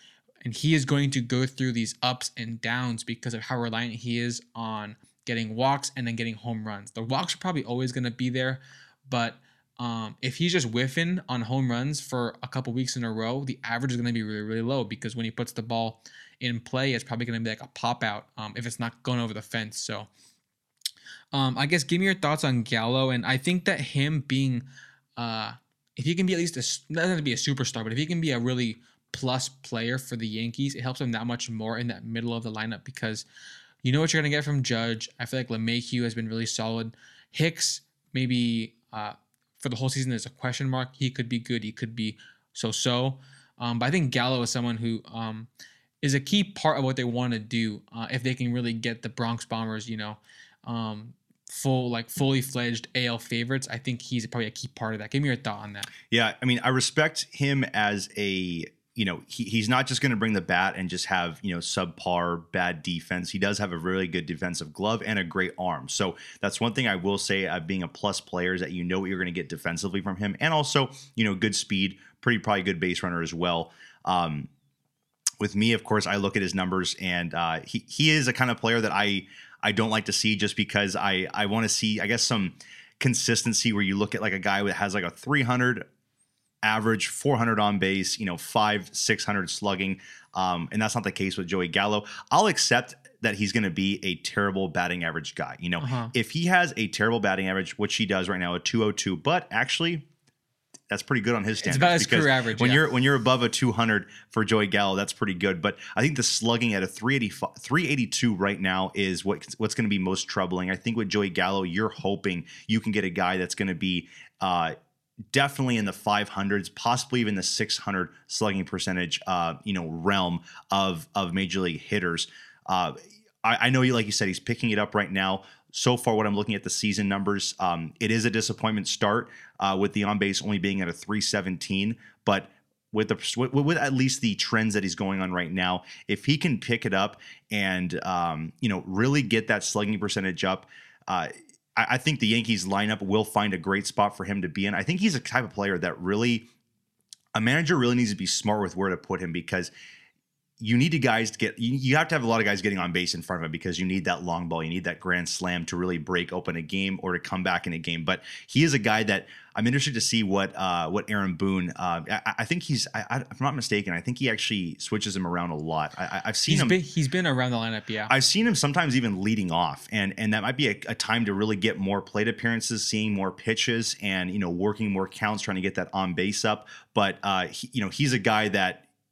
and he is going to go through these ups and downs because of how reliant he is on getting walks and then getting home runs. The walks are probably always going to be there, but um, if he's just whiffing on home runs for a couple weeks in a row, the average is going to be really, really low because when he puts the ball in play, it's probably going to be like a pop out um, if it's not going over the fence. So, um, I guess give me your thoughts on Gallo, and I think that him being, uh, if he can be at least a not to be a superstar, but if he can be a really plus player for the Yankees, it helps him that much more in that middle of the lineup because you know what you're gonna get from Judge. I feel like LeMahieu has been really solid. Hicks maybe uh, for the whole season is a question mark. He could be good. He could be so-so. Um, but I think Gallo is someone who um, is a key part of what they want to do uh, if they can really get the Bronx Bombers, you know, um, full like fully fledged AL favorites. I think he's probably a key part of that. Give me your thought on that. Yeah, I mean, I respect him as a you know he, he's not just going to bring the bat and just have you know subpar bad defense. He does have a really good defensive glove and a great arm. So that's one thing I will say of being a plus player is that you know what you're going to get defensively from him, and also you know good speed, pretty probably good base runner as well. Um, with me, of course, I look at his numbers, and uh, he he is a kind of player that I I don't like to see just because I I want to see I guess some consistency where you look at like a guy that has like a 300 average, 400 on base, you know, five 600 slugging, um, and that's not the case with Joey Gallo. I'll accept that he's going to be a terrible batting average guy. You know, Uh-huh. if he has a terrible batting average, which he does right now, a 202, but actually that's pretty good on his standards. about his career average, When yeah. you're when you're above a 200 for Joey Gallo, that's pretty good. But I think the slugging at a 385, 382 right now is what what's going to be most troubling. I think with Joey Gallo, you're hoping you can get a guy that's going to be uh, definitely in the 500s, possibly even the 600 slugging percentage, uh, you know, realm of of major league hitters. Uh, I, I know, you like you said, he's picking it up right now. So far, what I'm looking at the season numbers, um, it is a disappointment start uh, with the on base only being at a 317, but. With the with, with at least the trends that he's going on right now, if he can pick it up and um, you know really get that slugging percentage up, uh, I, I think the Yankees lineup will find a great spot for him to be in. I think he's a type of player that really a manager really needs to be smart with where to put him because you need to guys to get you, you have to have a lot of guys getting on base in front of him because you need that long ball you need that grand slam to really break open a game or to come back in a game but he is a guy that i'm interested to see what uh what aaron boone uh i, I think he's I, i'm not mistaken i think he actually switches him around a lot I, i've seen He's him been he's been around the lineup, yeah. I've seen him sometimes even leading off, and and that might be a, a time to really get more plate appearances, seeing more pitches, and you know working more counts, trying to get that on base up. But uh, he, you know he's a guy that.